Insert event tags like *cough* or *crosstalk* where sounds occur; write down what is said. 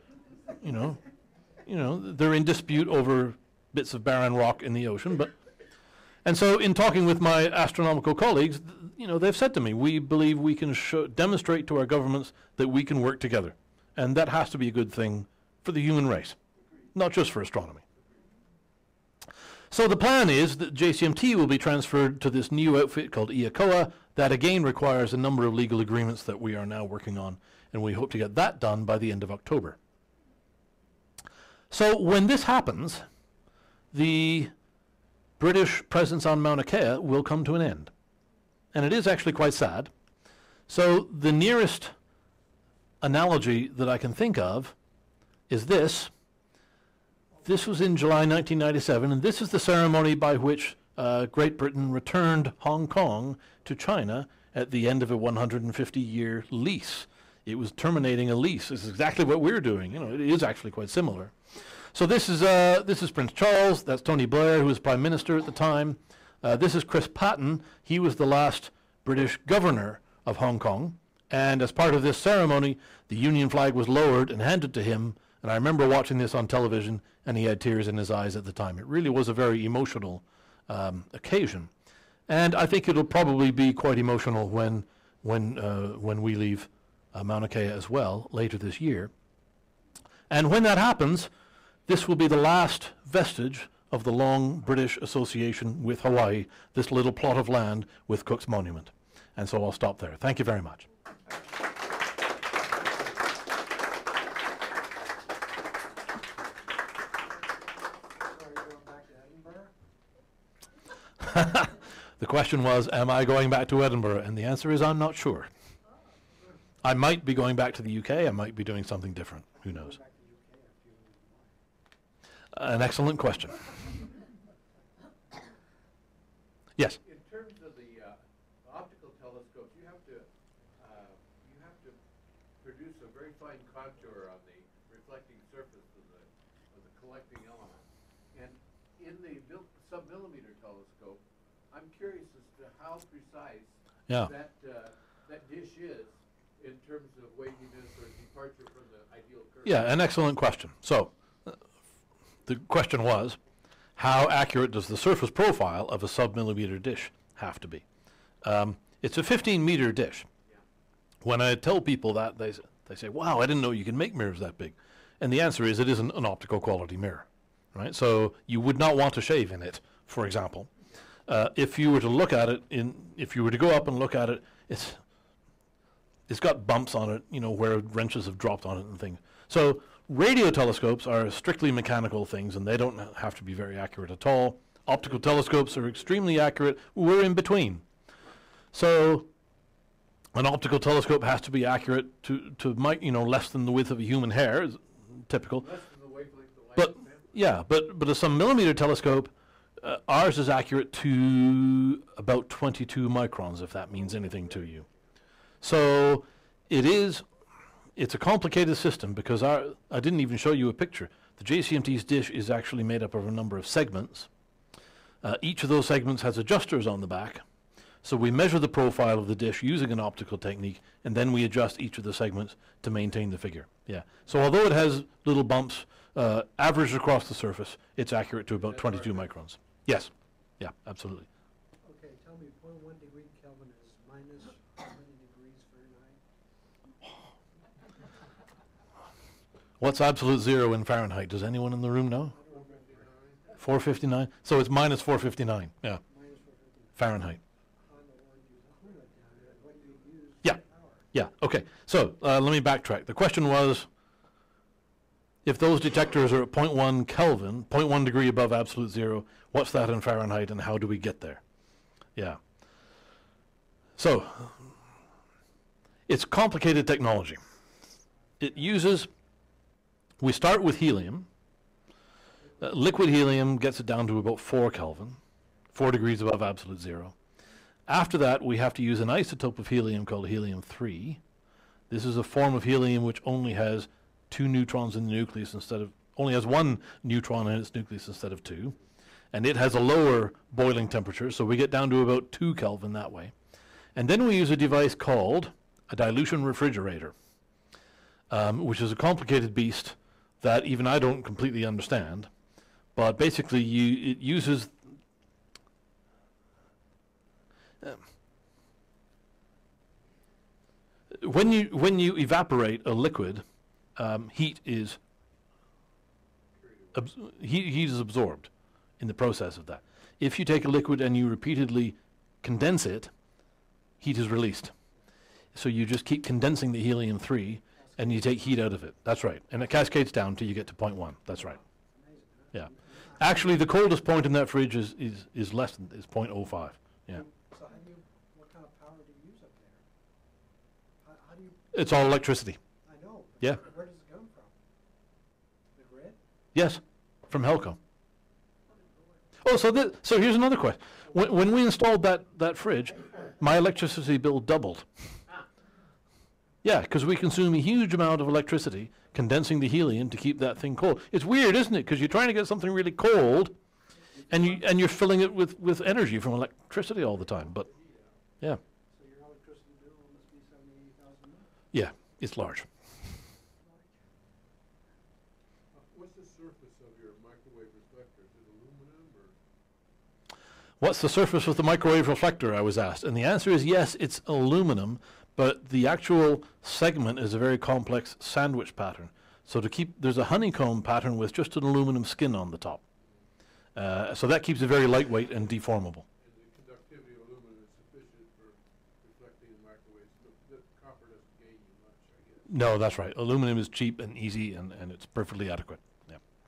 You know, you know, they're in dispute over bits of barren rock in the ocean, but and so in talking with my astronomical colleagues, you know, they've said to me, we believe we can demonstrate to our governments that we can work together. And that has to be a good thing for the human race, not just for astronomy. So the plan is that JCMT will be transferred to this new outfit called EACOA. That again requires a number of legal agreements that we are now working on, and we hope to get that done by the end of October. So when this happens, the British presence on Mauna Kea will come to an end. And it is actually quite sad. So the nearest analogy that I can think of is this. This was in July 1997, and this is the ceremony by which uh, Great Britain returned Hong Kong to China at the end of a 150-year lease. It was terminating a lease. This is exactly what we're doing. You know, it is actually quite similar. So this is uh, this is Prince Charles. That's Tony Blair, who was prime minister at the time. Uh, this is Chris Patten. He was the last British governor of Hong Kong. And as part of this ceremony, the Union flag was lowered and handed to him. And I remember watching this on television, and he had tears in his eyes at the time. It really was a very emotional um, occasion. And I think it'll probably be quite emotional when when uh, when we leave uh, Mauna Kea as well later this year. And when that happens, this will be the last vestige of the long British association with Hawaii, this little plot of land with Cook's Monument. And so I'll stop there. Thank you very much. *laughs* The question was, am I going back to Edinburgh? And the answer is, I'm not sure. I might be going back to the UK. I might be doing something different. Who knows? Back to UK if you An excellent question. Yes. In terms of the uh, optical telescopes, you have to, uh, you have to produce a very fine contour on the reflecting surface of the, of the collecting element. And in the mil- submillimeter telescope, I'm curious as to how precise Yeah. that, uh, that dish is in terms of waviness or departure from the ideal curve. Yeah, an excellent question. So, the question was, how accurate does the surface profile of a submillimeter dish have to be? Um, it's a 15 meter dish. When I tell people that, they, they say, wow, I didn't know you can make mirrors that big. And the answer is it isn't an optical quality mirror, right? So you would not want to shave in it, for example. Uh, if you were to look at it in, if you were to go up and look at it, it's, it's got bumps on it, you know, where wrenches have dropped on it and things. So radio telescopes are strictly mechanical things, and they don't have to be very accurate at all. Optical telescopes are extremely accurate. We're in between. So an optical telescope has to be accurate to to mi- you know less than the width of a human hair, is typical. Less than the wavelength of light. But yeah, but but a submillimeter telescope, uh, ours is accurate to about 22 microns, if that means anything to you. So it is, it's a complicated system because our, I didn't even show you a picture. The JCMT's dish is actually made up of a number of segments. Uh, each of those segments has adjusters on the back. So we measure the profile of the dish using an optical technique, and then we adjust each of the segments to maintain the figure. Yeah. So although it has little bumps, uh, averaged across the surface, it's accurate to about 22 microns. Yes. Yeah, absolutely. Okay, tell me, point one degree Kelvin is minus how many degrees Fahrenheit? What's absolute zero in Fahrenheit? Does anyone in the room know? 459. So it's minus 459. Yeah. Fahrenheit. Yeah. Yeah. Okay. So uh, let me backtrack. The question was, if those detectors are at 0.1 Kelvin, 0.1 degree above absolute zero, what's that in Fahrenheit, and how do we get there? Yeah. So it's complicated technology. It uses. We start with helium. Uh, liquid helium gets it down to about 4 Kelvin, 4 degrees above absolute zero. After that, we have to use an isotope of helium called helium-3. This is a form of helium which only has two neutrons in the nucleus instead of, only has one neutron in its nucleus instead of two. And it has a lower boiling temperature, so we get down to about 2 Kelvin that way. And then we use a device called a dilution refrigerator, um, which is a complicated beast that even I don't completely understand. But basically, you, it uses um, when you when you evaporate a liquid, um, heat is heat, heat is absorbed in the process of that. If you take a liquid and you repeatedly condense it, heat is released. So you just keep condensing the helium three, and you take heat out of it. That's right, and it cascades down till you get to point one. That's right. Yeah. Actually, the coldest point in that fridge is is, is less than is 0.05. Yeah. So how do you, what kind of power do you use up there? How, how do you, It's all electricity. I know. Yeah. Where does it come from? The grid? Yes, from Helco. Oh, so th- so here's another question. When, when we installed that, that fridge, my electricity bill doubled. Yeah, because we consume a huge amount of electricity condensing the helium to keep that thing cold. It's weird, isn't it? Because you're trying to get something really cold, and you and you're filling it with, with energy from electricity all the time. But yeah, So your electricity bill must be seventy, eighty thousand yeah, it's large. What's the surface of your microwave reflector? Is it aluminum or? What's the surface of the microwave reflector? I was asked, and the answer is yes, it's aluminum, but the actual segment is a very complex sandwich pattern. So to keep there's a honeycomb pattern with just an aluminum skin on the top. Uh, so that keeps it very lightweight and deformable. And the conductivity of aluminum is sufficient for reflecting in microwaves. The, the copper doesn't gain you much, I guess. No, that's right. Aluminum is cheap and easy, and, and it's perfectly adequate. Yeah.